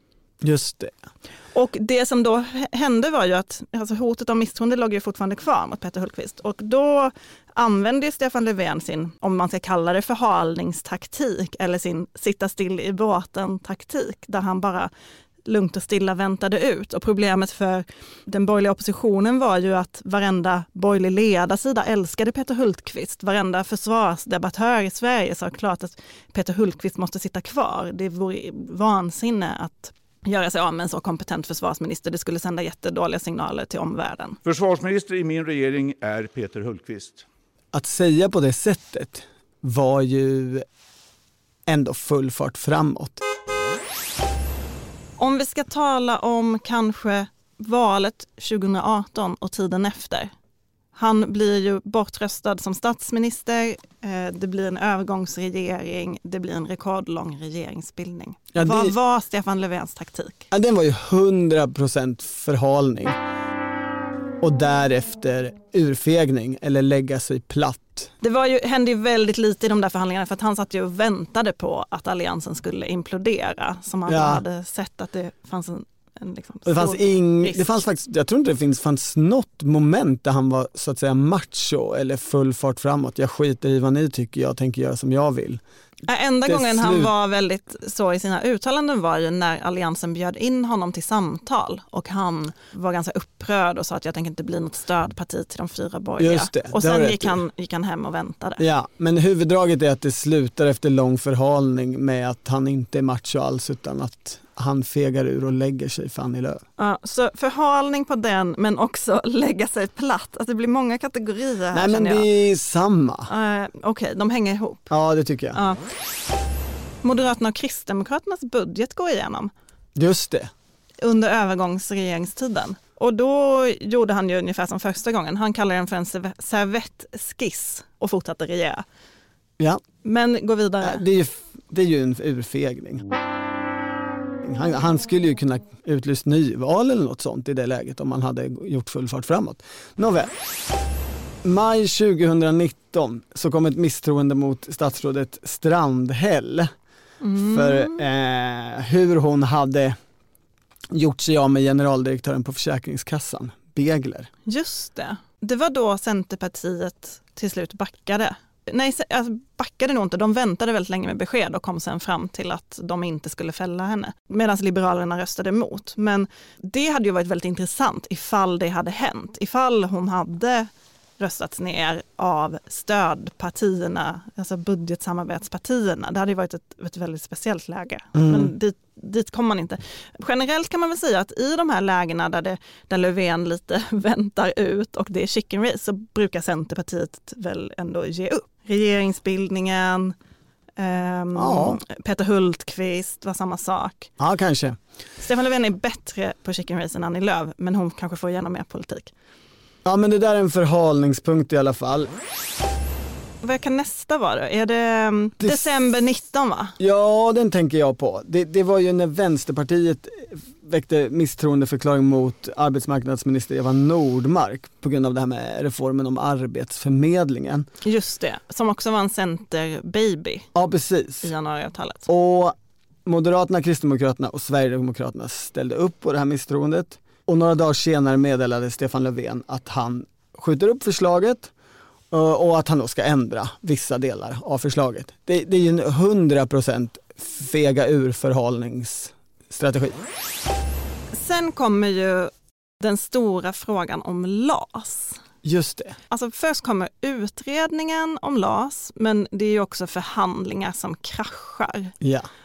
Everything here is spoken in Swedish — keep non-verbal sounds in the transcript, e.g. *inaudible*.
Just det. Och det som då hände var ju att alltså hotet om misstroende låg ju fortfarande kvar mot Peter Hultqvist. Och då använde Stefan Löfven sin, om man ska kalla det förhalningstaktik, eller sin sitta still i båten-taktik, där han bara lugnt och stilla väntade ut. Och problemet för den borgerliga oppositionen var ju att varenda borgerlig ledarsida älskade Peter Hultqvist. Varenda försvarsdebattör i Sverige sa klart att Peter Hultqvist måste sitta kvar. Det vore vansinne att göra sig av med en så kompetent försvarsminister. Det skulle sända jättedåliga signaler till omvärlden. Försvarsminister i min regering är Peter Hultqvist. Att säga på det sättet var ju ändå full fart framåt. Om vi ska tala om kanske valet 2018 och tiden efter. Han blir ju bortröstad som statsminister, eh, det blir en övergångsregering, det blir en rekordlång regeringsbildning. Ja, det- Vad var Stefan Löfvens taktik? Ja, den var ju 100% förhalning. Och därefter urfegning eller lägga sig platt. Det var ju, hände ju väldigt lite i de där förhandlingarna för att han satt ju och väntade på att alliansen skulle implodera. Som han Ja. hade sett att det fanns en, en liksom det fanns stor ing, risk. det fanns faktiskt, jag tror inte det finns, fanns något moment där han var så att säga macho eller full fart framåt. Jag skiter i vad ni tycker, jag tänker göra som jag vill. Enda Det gången han var väldigt så i sina uttalanden var ju när Alliansen bjöd in honom till samtal och han var ganska upprörd och sa att jag tänker inte bli något stödparti till de fyra borgerliga. Just det, och sen gick han, gick han hem och väntade. Ja, men huvuddraget är att det slutar efter lång förhalning med att han inte är macho alls utan att han fegar ur och lägger sig för Annie Lööf. Ja, så förhalning på den men också *laughs* lägga sig platt. Att det blir många kategorier här Nej men det är samma. Eh, Okej, de hänger ihop. Ja det tycker jag. Ja. Moderaterna och Kristdemokraternas budget går igenom Just det. under övergångsregeringstiden. Och då gjorde han ju ungefär som första gången. Han kallade den för en serv- servettskiss och fortsatte regera. Ja, Men gå vidare. det är ju, det är ju en urfegning. Han, han skulle ju kunna utlyst nyval eller något sånt i det läget om man hade gjort full fart framåt. Nåväl. Maj 2019 så kom ett misstroende mot statsrådet Strandhäll för eh, hur hon hade gjort sig av med generaldirektören på Försäkringskassan, Begler. Just det. Det var då Centerpartiet till slut backade. Nej, se- alltså backade nog inte. De väntade väldigt länge med besked och kom sen fram till att de inte skulle fälla henne. Medan Liberalerna röstade emot. Men det hade ju varit väldigt intressant ifall det hade hänt. Ifall hon hade röstats ner av stödpartierna, alltså budgetsamarbetspartierna. Det hade ju varit ett, ett väldigt speciellt läge. Men dit, dit kom man inte. Generellt kan man väl säga att i de här lägena där, det, där Löfven lite *laughs* väntar ut och det är chicken race så brukar Centerpartiet väl ändå ge upp. Regeringsbildningen, ehm, Ja. Peter Hultqvist var samma sak. Ja, kanske. Stefan Löfven är bättre på chicken race än Annie Lööf men hon kanske får igenom mer politik. Ja, men det där är en förhalningspunkt i alla fall. Vad kan nästa vara? Är det um, Det- december 19 va? Ja, den tänker jag på. Det, det var ju när Vänsterpartiet väckte misstroendeförklaring mot arbetsmarknadsminister Eva Nordmark på grund av det här med reformen om arbetsförmedlingen. Just det, som också var en centerbaby Ja, precis. i januariavtalet. Och Moderaterna, Kristdemokraterna och Sverigedemokraterna ställde upp på det här misstroendet. Och några dagar senare meddelade Stefan Löfven att han skjuter upp förslaget och att han då ska ändra vissa delar av förslaget. Det, det är ju en 100% fega ur förhalningsstrategi. Sen kommer ju den stora frågan om LAS. Just det. Alltså först kommer utredningen om LAS, men det är ju också förhandlingar som kraschar. Ja.